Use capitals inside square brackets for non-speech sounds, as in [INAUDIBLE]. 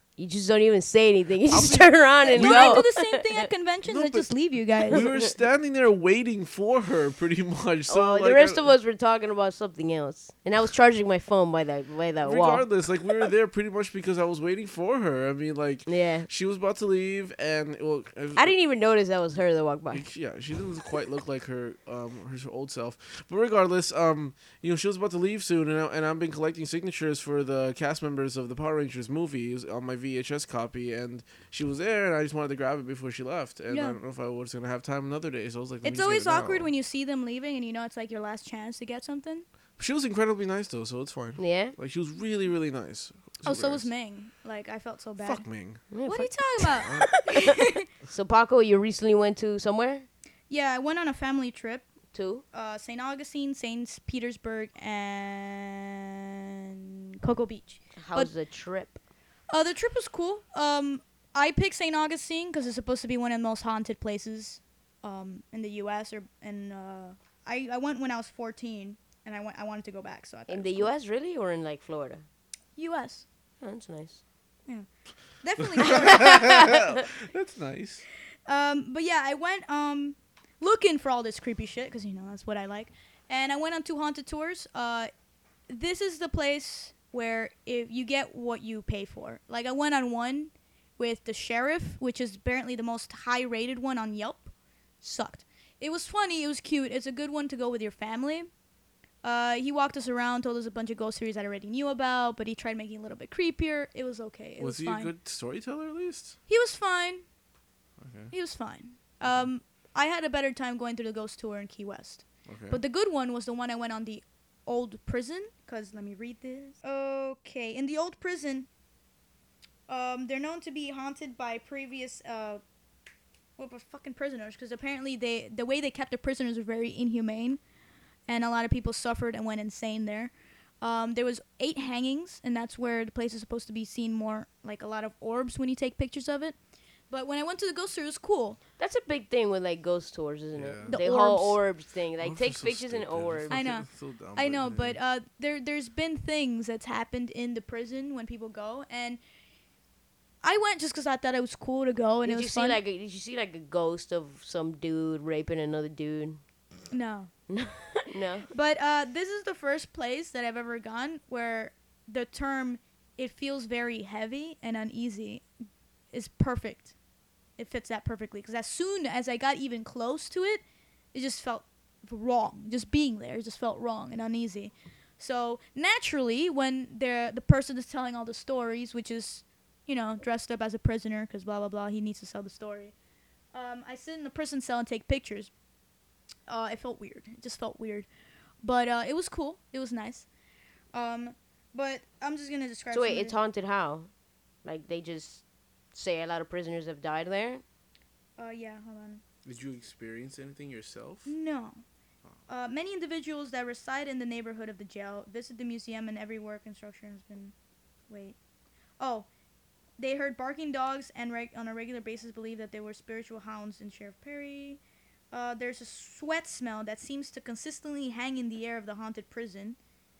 you just don't even say anything. [LAUGHS] You just be- turn around and Don't I go. do the same thing at [LAUGHS] conventions? No, I just but- leave you guys. We [LAUGHS] were standing there waiting for her, pretty much. So Oh, like, uh, the rest I- of us were talking about something else, and I was charging my phone by that by that wall. regardless, like we were there pretty much because I was waiting for her. I mean, like Yeah, she was about to leave, and well, I didn't even notice that was her that [LAUGHS] walked by. Yeah, she doesn't quite look like her um her old self. But regardless, um, you know, she was about to leave soon, and I, and I've been collecting signatures for the cast members of the Power Rangers movies on my VHS copy, and she was there, and I just wanted to grab it before she left, and Yeah. I don't know if I was gonna have time another day, so I was like, It's always awkward when you see them leaving and you know it's like your last chance to get something. She was incredibly nice though, so it's fine. Yeah. Like she was really really nice. Oh, Super so was nice. Ming. Like I felt so bad. Fuck Ming. Yeah, What are fuck. you talking about? So Paco, you recently went to somewhere [LAUGHS] yeah, I went on a family trip. too? Uh, St. Augustine, St. Petersburg, and Cocoa Beach. How's the trip? Uh, the trip was cool. Um, I picked St. Augustine because it's supposed to be one of the most haunted places um, in the U.S. Or and uh, I, I went when I was 14, and I went I wanted to go back. So I thought it In was the cool. U.S. really, or in like Florida? U.S. Oh, that's nice. Definitely. Florida. That's nice. um, but yeah, I went um, looking for all this creepy shit because you know that's what I like, and I went on two haunted tours. Uh, this is the place where if you get what you pay for. Like I went on one with the sheriff, which is apparently the most high-rated one on Yelp. Sucked. It was funny. It was cute. It's a good one to go with your family. Uh, he walked us around, told us a bunch of ghost stories that I already knew about, but he tried making it a little bit creepier. It was okay. It was, was he fine. a good storyteller at least? He was fine. Okay. He was fine. Um, I had a better time going through the ghost tour in Key West. Okay. But the good one was the one I went on the old prison. Cause let me read this. Okay, in the old prison, um, they're known to be haunted by previous uh, well, but fucking prisoners. Cause apparently they the way they kept the prisoners was very inhumane, and a lot of people suffered and went insane there. Um, there was eight hangings, and that's where the place is supposed to be seen more like a lot of orbs when you take pictures of it. But when I went to the ghost tour, it was cool. That's a big thing with like ghost tours, isn't Yeah. it? The The, whole orbs. orbs thing. Like Orbs take are so pictures in stupid. orbs. I know. So dumb, I know, yeah. but uh, there there's been things that's happened in the prison when people go, and I went just because I thought it was cool to go and Did it you was see fun. like a, did you see like a ghost of some dude raping another dude? [LAUGHS] no, No. but uh, this is the first place that I've ever gone where the term "it feels very heavy and uneasy" is perfect. It fits that perfectly because as soon as I got even close to it, it just felt wrong. Just being there, it just felt wrong and uneasy. So naturally, when the the person is telling all the stories, which is you know dressed up as a prisoner because blah blah blah, he needs to sell the story. Um, I sit in the prison cell and take pictures. Uh, it felt weird. It just felt weird, but uh, it was cool. It was nice. Um, but I'm just gonna describe. So some wait, of it's the- haunted how? Like they just say a lot of prisoners have died there. uh, yeah. Hold on. Did you experience anything yourself? No. Uh, many individuals that reside in the neighborhood of the jail visit the museum, and everywhere construction has been. Wait. Oh, they heard barking dogs, and reg- on a regular basis believe that they were spiritual hounds in Sheriff Perry. Uh, there's a sweat smell that seems to consistently hang in the air of the haunted prison.